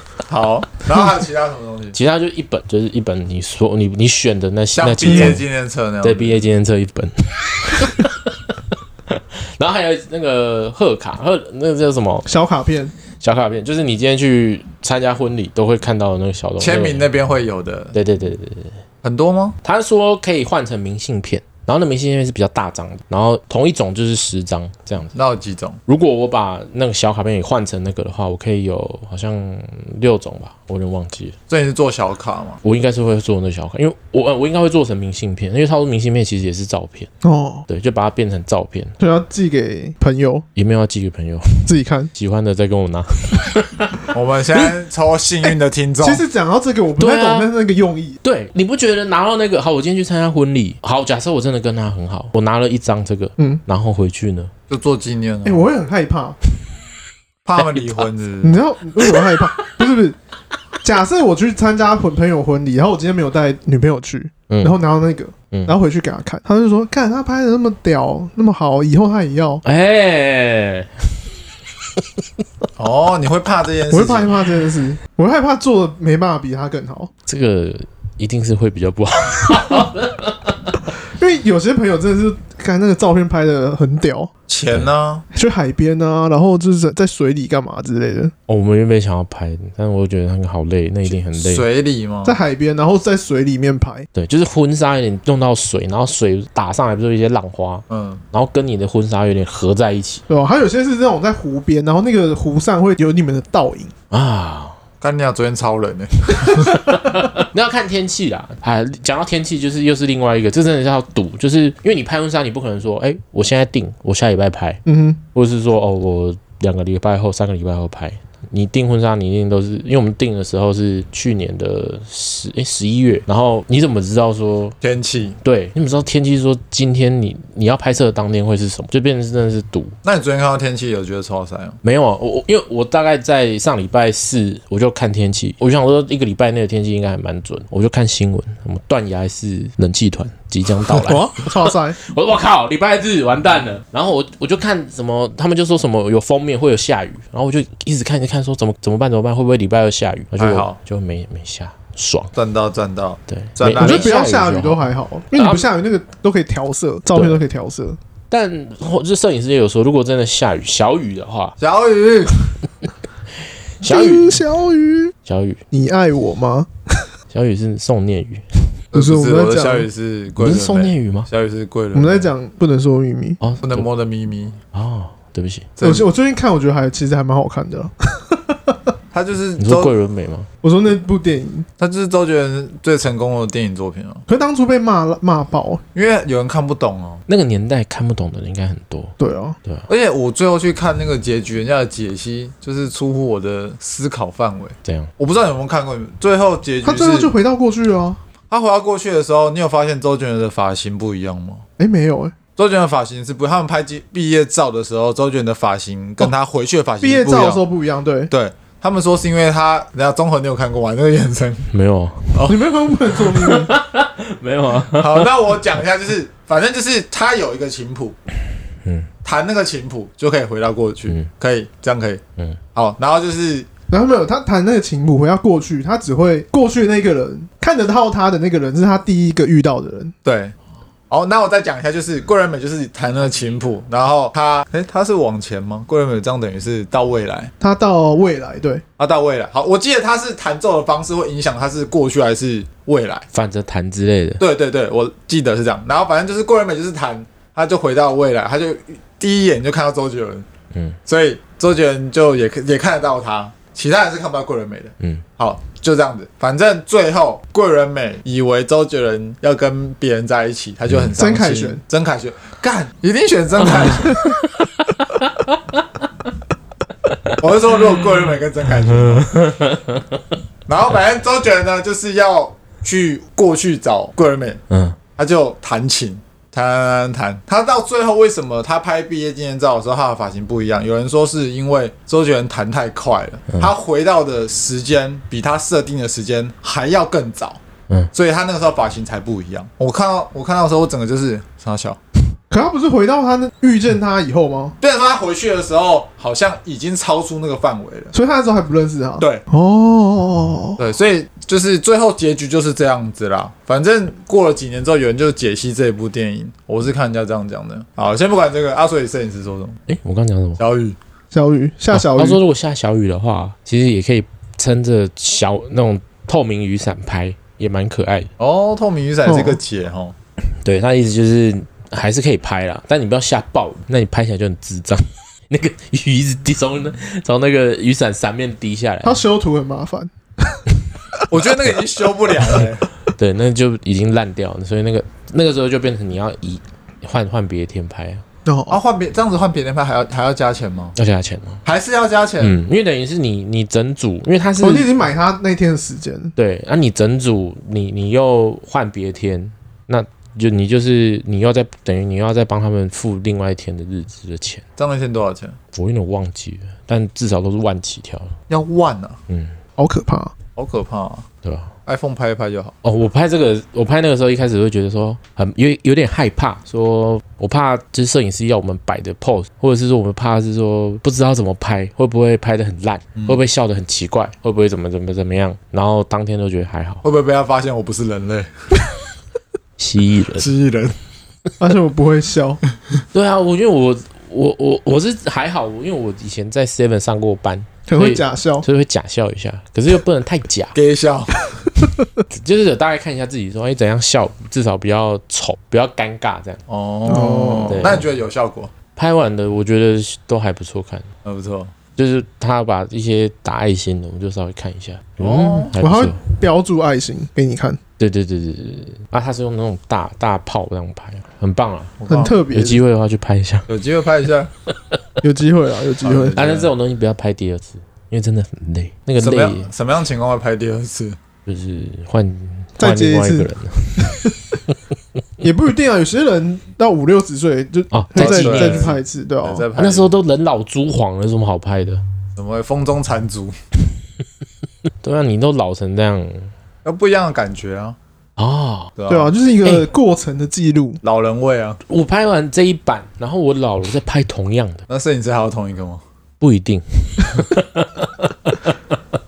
好，然后还有其他什么东 西其他就一本，就是一本你说你你选的那像那毕几张业，纪念册那样。对毕业纪念册一本。 然后还有那个贺卡，贺那个叫什么小卡片，小卡片，就是你今天去参加婚礼都会看到的那个小东西。签名那边会有的，对对对对对，对很多吗？他说可以换成明信片，然后那明信片是比较大张的，然后同一种就是十张这样子。那有几种？如果我把那个小卡片也换成那个的话，我可以有好像六种吧，我有点忘记了。所以你是做小卡 嘛？我应该是会做那小卡，因为我呃我应该会做成明信片，因为他说明信片其实也是照片，哦，对，就把它变成照片，就要寄给朋友也没有要寄给朋友，自己看。喜欢的再跟我拿。我们现在抽幸运的听众其，实讲到这个，我不太对啊懂那那个用意。 对，你不觉得拿到那个好？我今天去参加婚礼，好，假设我真的跟他很好，我拿了一张这个，嗯，然后回去呢，就做纪念嗯哎，了。我会很害怕，怕他们离婚是不你 是？知道为什么害怕？不是不是，假设我去参加朋朋友婚礼，然后我今天没有带女朋友去，嗯然后拿到那个，嗯然后回去给她看，她就说：“看她拍的那么屌，那么好，以后她也要。哎、哦，你会怕这件”我事会害情？怕这件事，我会害怕做的没办法比她更好，这个一定是会比较不好。 因为有些朋友真的是看那个照片拍的很屌，钱呢？去海边啊，然后就是在水里干嘛之类的，哦，我们原本想要拍，但我觉得那个好累，那一定很累。水里吗嗯在？海边，然后在水里面拍，对，就是婚纱有点用到水，然后水打上来不是有一些浪花，嗯，然后跟你的婚纱有点合在一起对吧？还有些是那种在湖边，然后那个湖上会有你们的倒影，啊。干娘昨天超人呢， 那要看天气啦。啊，讲到天气，就是又是另外一个，这真的是要赌，就是因为你拍婚纱，你不可能说，哎、我现在定，我下礼拜拍，嗯或者是说，哦，我两个礼拜后、三个礼拜后拍。你订婚纱，你一定都是因为我们订的时候是去年的十哎十一月，然后你怎么知道说天气。对？你怎么知道天气说今天你你要拍摄的当天会是什么？就变成真的是赌。那你昨天看到天气有觉得超塞吗？没有啊，我我因为我大概在上礼拜四我就看天气，我就想说一个礼拜内的天气应该还蛮准，我就看新闻，什么断崖式冷气团即将到来，哼， 哇，超塞，我说我靠，礼拜日完蛋了。然后我我就看什么，他们就说什么有封面会有下雨，然后我就一直看一直看说怎么怎么办怎么办，会不会礼拜二下雨？然后还就好就没没下，爽赚到赚到，对，在没哪我里觉得不要下就雨好都还好，因为你不下雨那个都可以调色，照片都可以调色。但或这摄影师也有说，如果真的下雨小雨的 话，小雨，小雨丁小雨，小雨你爱我吗？小雨是宋念宇，不是呃我们在我的讲小雨是不桂是纶宋念镁，宇吗？小雨是桂纶我镁，们在讲不能说秘密。哦，不能摸的咪咪，哦，对不起，对我我最近看，我觉得还其实还蛮好看的啦。他就是你说周桂，纶镁吗？我说那部电影，他就是周杰伦最成功的电影作品啊，可是当初被骂骂爆，因为有人看不懂哦。那个年代看不懂的人应该很多。对啊，而且我最后去看那个结局，人家的解析就是出乎我的思考范围。这样我不知道你有没有看过，最后结局他是最后就回到过去了啊。他回到过去的时候，你有发现周杰伦的发型不一样吗？哎，没有哎，周杰伦的发型是不，他们拍毕毕业照的时候，周杰伦的发型跟他回去的发型哦毕业是不一样照的时候不一样，对。对他们说是因为他，人家综合你有看过吗？那个眼神。没有 啊，哦你没有看过不能说秘密？没有啊，好，那我讲一下，就是反正就是他有一个琴谱，嗯嗯，弹那个琴谱就可以回到过去，嗯可以这样可以，嗯嗯，好，然后就是然后没有，他弹那个琴谱回到过去，他只会过去那个人看得到他的那个人是他第一个遇到的人，对。哦，那我再讲一下，就是桂纶镁就是弹那个琴谱，然后他，诶、他是往前吗？桂纶镁这样等于是到未来，他到未来，对，啊，到未来。好，我记得他是弹奏的方式会影响他是过去还是未来。反着弹之类的。对对对，我记得是这样。然后反正就是桂纶镁就是弹，他就回到未来，他就第一眼就看到周杰伦，嗯，所以周杰伦就也也看得到他，其他人是看不到桂纶镁的。嗯，好，就这样子。反正最后桂纶镁以为周杰伦要跟别人在一起，他就很伤嗯曾凯心旋。曾凯旋，干，一定选曾凯 旋。我是说，如果桂纶镁跟曾凯旋的话，然后反正周杰伦呢，就是要去过去找桂纶镁，嗯，他就弹琴，谈谈谈，他到最后为什么他拍毕业纪念照的时候，他的发型不一样？有人说是因为周杰伦弹太快了，他回到的时间比他设定的时间还要更早，嗯，所以他那个时候发型才不一样。我看到我看到的时候，我整个就是傻笑。可他不是回到他那遇见他以后吗？对，他回去的时候好像已经超出那个范围了。所以他那时候还不认识他。对哦，对，所以就是最后结局就是这样子啦。反正过了几年之后，有人就解析这一部电影，我是看人家这样讲的。好，先不管这个，阿所以摄影师说什么？诶，我刚讲什么？小雨，小雨下小雨，哦他说如果下小雨的话，其实也可以撑着小那种透明雨伞拍，也蛮可爱的。哦，透明雨伞这个姐哈、哦，对，他的意思就是还是可以拍啦，但你不要下暴雨，那你拍起来就很智障。 那个雨一直滴从那从那个雨伞伞面滴下来他，修图很麻烦，哦我觉得那个已经修不了了、 对，那就已经烂掉了，所以那个那个时候就变成你要移换换别天拍啊，然后啊，换别这样子换别人拍还要还要加钱吗？要加钱哦。还是要加钱？嗯，因为等于是你你整组，因为他是我、哦、你已经买他那天的时间，对，啊，你整组你你又换别天，那就你就是你要再等于你要再帮他们付另外一天的日子的钱，这样一天多少钱？我有点忘记了，但至少都是万起跳了，要万啊，好可怕、 好可怕、啊、对吧？ ！iPhone 拍一拍就好。哦，我拍这个，我拍那个时候一开始会觉得说很有有点害怕，说我怕就是摄影师要我们摆的 pose，或者是说我们怕是说不知道怎么拍，会不会拍的很烂，会不会笑的很奇怪，会不会怎么怎么怎么样？然后当天都觉得还好，会不会被他发现我不是人类，哦蜥蜴人。蜥蜴人？，而且我不会笑，对啊，我觉得我我我我是还好，因为我以前在 Seven 上过班，很会假笑。所以会假笑一下，可是又不能太假 给笑，就是有大概看一下自己说，哎、怎样笑，至少不要丑，不要尴尬这样。哦对，那你觉得有效果？拍完的我觉得都还不错看，很不错。就是他把一些打爱心的，我就稍微看一下，哦嗯，还我不还错会。标注爱心给你看，对对对对对对，啊，他是用那种大大炮这样拍，很棒啊！我靠很特有别。机会的话去拍一下。有机会拍一下。有机会啊，有机会。啊，但这种东西不要拍第二次，因为真的很累，那个什么累样什么样情况会拍第二次？就是换再换接另外一次一个人啊也不一定啊，有些人到五六十岁就哦，会再再纪念再一去次。拍一次，对啊对，。再拍哦那时候都人老珠黄了，有什么好拍的？什么风中残烛，对啊，你都老成这样那不一样的感觉啊，啊、哦！对吧、对啊，就是一个过程的记录。老人味啊，我拍完这一版，然后我老了再拍同样的，那摄影师还要同一个吗？不一定。